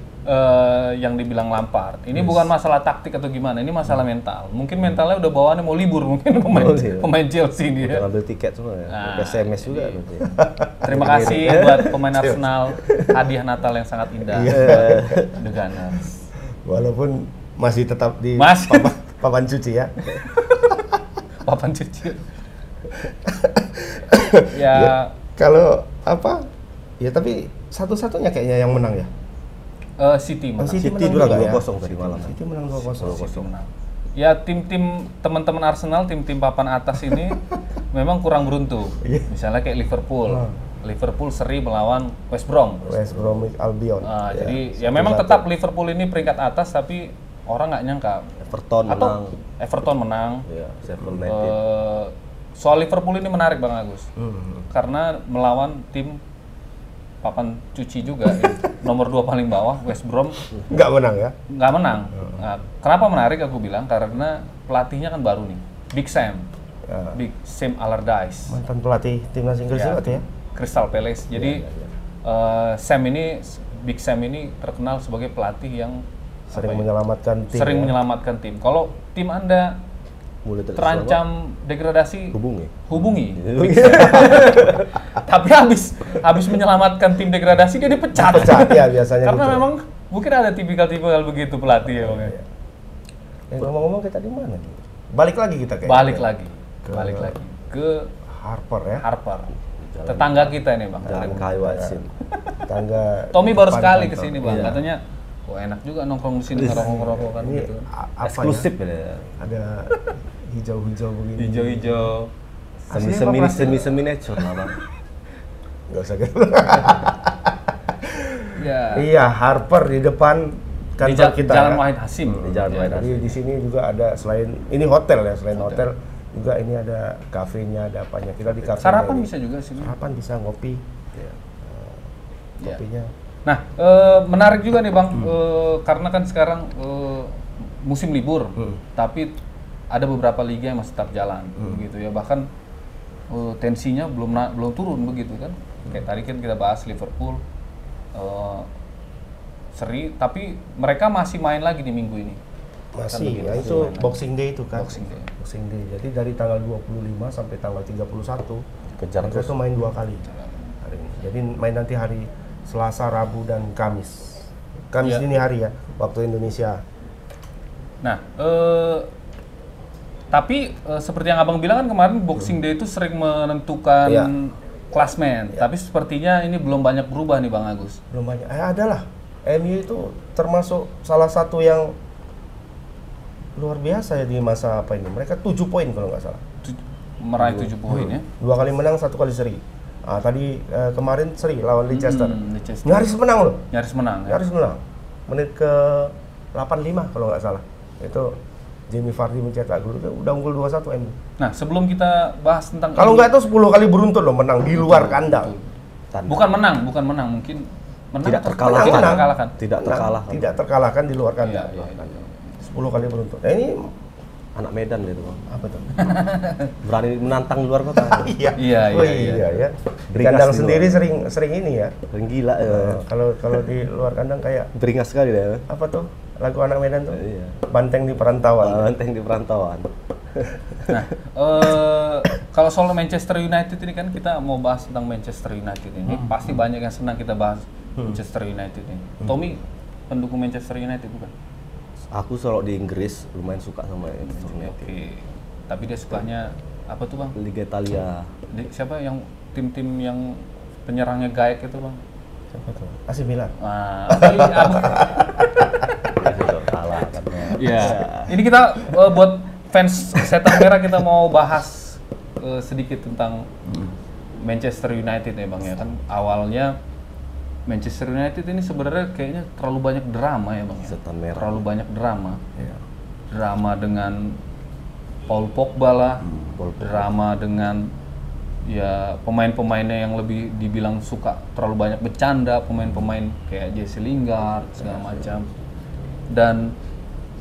eh, yang dibilang Lampard, ini bukan masalah taktik atau gimana, ini masalah mental. Mungkin mentalnya udah bawaannya mau libur mungkin pemain Oh, iya. pemain Chelsea ini ya. Ngambil tiket semua ya. Nah, SMS juga berarti. ya. Terima kasih buat pemain Iya. Arsenal hadiah Natal yang sangat indah. Iya. The Gunners. Walaupun masih tetap di Iya. Masih. papan, papan cuci ya. Papan cuci. ya Kalau apa? Ya tapi satu-satunya kayaknya yang menang ya. eh, City Oh, menang. City, City menang juga menang ya. 2-0 tadi malam. City menang 2-0. Menang. Ya tim-tim teman-teman Arsenal, tim-tim papan atas ini memang kurang beruntung. Misalnya kayak Liverpool. Liverpool seri melawan West Brom. West Bromwich Albion. Ah, Jadi ya memang tetap Liverpool ini peringkat atas tapi orang nggak nyangka. Everton menang. Atau Everton menang. Ya, Sheffield United. Eh, soal Liverpool ini menarik Bang Agus. Karena melawan tim papan cuci juga ya. nomor dua paling bawah West Brom Nggak menang ya. nggak menang. Nah, kenapa menarik aku bilang karena pelatihnya kan baru nih, Big Sam, Ya. Big Sam Allardyce, Mantan pelatih timnas Inggris juga tuh ya. Crystal Palace. Jadi eh, Sam ini Big Sam ini terkenal sebagai pelatih yang sering menyelamatkan tim. sering ya. menyelamatkan tim. Kalau tim Anda Mulai ter- terancam Iya. degradasi, hubungi. hubungi. Iya. ya? Tapi habis habis menyelamatkan tim degradasi dia dipecat. Pecat ya biasanya. Karena gitu. Iya, memang mungkin ada tipikal-tipikal begitu pelatih ya, Bang. ya. Eh, ngomong-ngomong kita di mana nih? balik lagi kita kayak Balik lagi, balik lagi ke Harper ya. Harper. Tetangga kita nih, Bang. Jalan Kai Watsin. Tangga Tommy baru depan sekali ke kantor. Iya. sini, Bang. Iya. Katanya Wah enak juga nongkrong di sini ngerokok-ngerokok kan Ini gitu. a- apa Eksklusif ya? ya. Ada hijau-hijau begini. Hijau-hijau. Semi Aslinya semi apa, semi semi nature lah bang. Nggak usah gitu. Ya. iya, Harper di depan Di kantor Ja- kita. Jalan ya. Wahid Hasim. Iya. Di Jalan Wahid Jadi di sini juga ada selain ini hotel ya, selain hotel, juga ini ada kafenya, ada apanya. Kita di kafe. Sarapan bisa juga sih. Bang. Sarapan bisa ngopi. Iya. Eh, Ya. Kopinya Nah, eh, menarik juga nih Bang, eh, karena kan sekarang eh, musim libur, tapi ada beberapa liga yang masih tetap jalan, begitu ya. Bahkan eh, tensinya belum na- belum turun begitu kan. Kayak tadi kan kita bahas Liverpool eh, seri, tapi mereka masih main lagi di minggu ini. masih. begitu, ya, masih itu main. Boxing Day itu kan. Boxing Day. Boxing Day. Jadi dari tanggal 25 sampai tanggal 31 Kejar mereka terus. tuh main dua kali hari ini. Jadi main nanti hari Selasa, Rabu dan Kamis. Kamis Iya. dini hari ya waktu Indonesia. Nah, eh, tapi eh, seperti yang abang bilang kan kemarin Boxing Day itu sering menentukan Iya. klasmen, tapi sepertinya ini belum banyak berubah nih bang Agus. Belum banyak. Eh adalah MU itu termasuk salah satu yang luar biasa ya di masa apa ini. Mereka 7 poin kalau nggak salah. Tu- meraih Iya. tujuh poin ya. Dua kali menang, satu kali seri. Ah, tadi eh, kemarin seri lawan Leicester. Hmm, Leicester. Nyaris menang loh. Nyaris menang ya. Nyaris menang. Menit ke 85 kalau nggak salah. Itu Jamie Vardy mencetak gol itu udah unggul 2-1 MU. Nah, sebelum kita bahas tentang Kalau ini, nggak itu 10 kali beruntun loh menang di luar kandang. Tanpa- bukan menang, bukan menang mungkin menang Tidak atau- terkalahkan. Tidak terkalahkan. tidak Menang, terkalahkan. Nah, Tidak terkalahkan di luar Iya, kandang. iya, iya. 10 kali beruntun. Nah, ini Anak Medan dia itu bang. apa tuh? Berani menantang luar kota. iya. Iya, Oh, iya, iya, iya. ya. Di Beringas kandang di luar. sendiri sering sering ini ya. Orang gila ya. Kalau kalau di luar kandang kayak Beringas sekali dia. Iya. ya. apa tuh? Lagu anak Medan tuh. Iya. Banteng di Iya. perantauan. Banteng di perantauan. Nah, eh, kalau soal Manchester United ini kan kita mau bahas tentang Manchester United ini. Hmm. Pasti banyak yang senang kita bahas Manchester United ini. Tommy pendukung Manchester United bukan? Aku selalu di Inggris lumayan suka sama Manchester Oke. United. Tapi dia sukanya apa tuh bang? Liga Italia. Di- siapa yang tim-tim yang penyerangnya gaek itu bang? Siapa tuh? AC Milan. Nah, oke, Iya. abang- Kalah katanya. Iya. Ini kita eh, buat fans setan merah kita mau bahas eh, sedikit tentang Manchester United ya bang ya kan awalnya Manchester United ini sebenarnya kayaknya terlalu banyak drama ya bang ya. Setan merah. Terlalu banyak drama. Iya. Drama dengan Paul Pogba lah. Hmm, Paul Drama dengan ya pemain-pemainnya yang lebih dibilang suka terlalu banyak bercanda pemain-pemain kayak Jesse Lingard Iya, segala macam dan